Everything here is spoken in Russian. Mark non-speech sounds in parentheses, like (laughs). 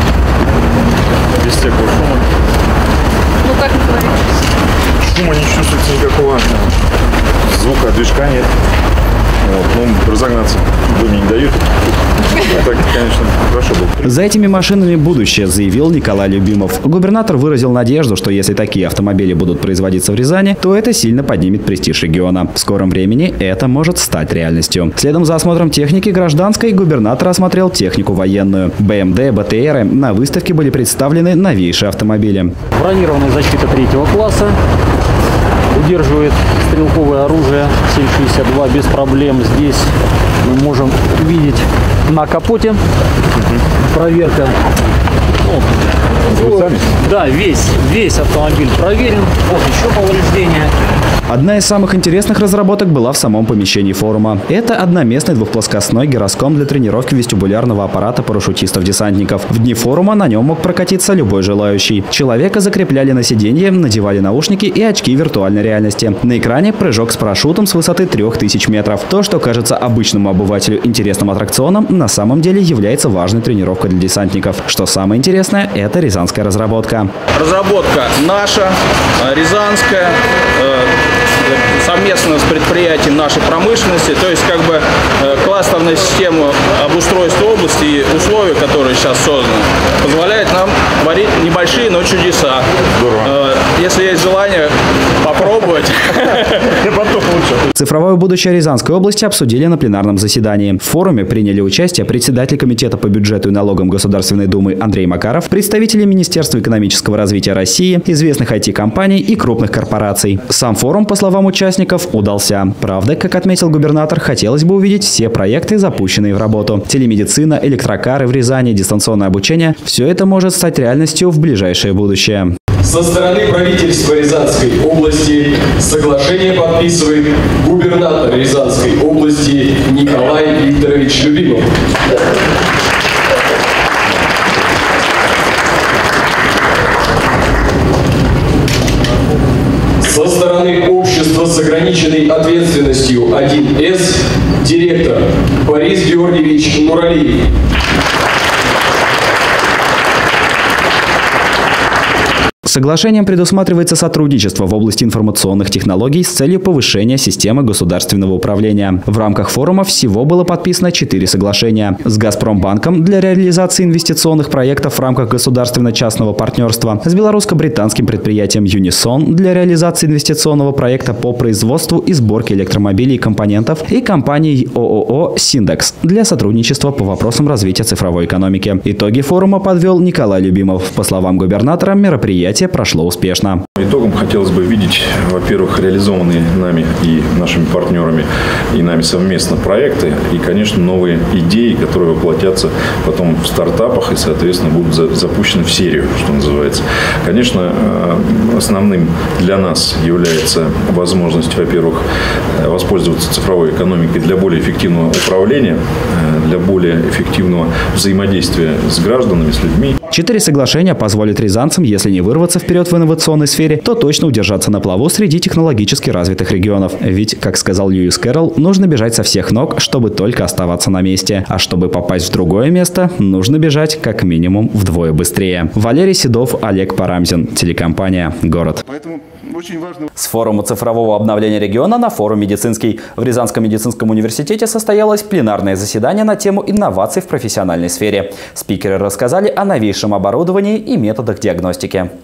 Без всякого шума. Ну как называется? Шума не чувствуется никакого. Звука, движка нет. Вот. Ну, разогнаться доме не дают. А так, конечно, хорошо было. За этими машинами будущее, заявил Николай Любимов. Губернатор выразил надежду, что если такие автомобили будут производиться в Рязани, то это сильно поднимет престиж региона. В скором времени это может стать реальностью. Следом за осмотром техники гражданской губернатор осмотрел технику военную. БМД, БТРы. На выставке были представлены новейшие автомобили. Бронированная защита третьего класса, удерживает стрелковое оружие 7,62 без проблем. Здесь мы можем видеть на капоте проверка. Ну, да, весь, весь автомобиль проверен. Вот еще повреждения. Одна из самых интересных разработок была в самом помещении форума. Это одноместный двухплоскостной гироском для тренировки вестибулярного аппарата парашютистов-десантников. В дни форума на нем мог прокатиться любой желающий. Человека закрепляли на сиденье, надевали наушники и очки виртуальной реальности. На экране прыжок с парашютом с высоты 3000 метров. То, что кажется обычному обывателю интересным аттракционом, на самом деле является важной тренировкой для десантников. Что самое интересное, это рязанская разработка. Разработка наша, э, рязанская, э, совместно с предприятием нашей промышленности. То есть как бы э, кластерная система обустройства области и условия, которые сейчас созданы, позволяет нам творить небольшие, но чудеса. Здорово. Если есть желание попробовать. (laughs) Цифровое будущее Рязанской области обсудили на пленарном заседании. В форуме приняли участие председатель Комитета по бюджету и налогам Государственной Думы Андрей Макаров, представители Министерства экономического развития России, известных IT-компаний и крупных корпораций. Сам форум, по словам участников, удался. Правда, как отметил губернатор, хотелось бы увидеть все проекты, запущенные в работу. Телемедицина, электрокары в Рязани, дистанционное обучение – все это может стать реальностью в ближайшее будущее. Со стороны правительства Рязанской области соглашение подписывает губернатор Рязанской области Николай Викторович Любимов. Со стороны общества с ограниченной ответственностью 1С директор Борис Георгиевич Нуралиев. Соглашением предусматривается сотрудничество в области информационных технологий с целью повышения системы государственного управления. В рамках форума всего было подписано четыре соглашения. С «Газпромбанком» для реализации инвестиционных проектов в рамках государственно-частного партнерства, с белорусско-британским предприятием «Юнисон» для реализации инвестиционного проекта по производству и сборке электромобилей и компонентов и компанией ООО «Синдекс» для сотрудничества по вопросам развития цифровой экономики. Итоги форума подвел Николай Любимов. По словам губернатора, мероприятие прошло успешно. Итогом хотелось бы видеть, во-первых, реализованные нами и нашими партнерами, и нами совместно проекты, и, конечно, новые идеи, которые воплотятся потом в стартапах и, соответственно, будут запущены в серию, что называется. Конечно, э, основным для нас является возможность, во-первых, э, воспользоваться цифровой экономикой для более эффективного управления, для более эффективного взаимодействия с гражданами, с людьми. Четыре соглашения позволят рязанцам, если не вырваться вперед в инновационной сфере, то точно удержаться на плаву среди технологически развитых регионов. Ведь, как сказал Льюис Кэрролл, нужно бежать со всех ног, чтобы только оставаться на месте. А чтобы попасть в другое место, нужно бежать как минимум вдвое быстрее. Валерий Седов, Олег Парамзин, телекомпания «Город». Поэтому очень важно... С форума цифрового обновления региона на форум медицинский. В Рязанском медицинском университете состоялось пленарное заседание на тему инноваций в профессиональной сфере. Спикеры рассказали о новейшем оборудовании и методах диагностики.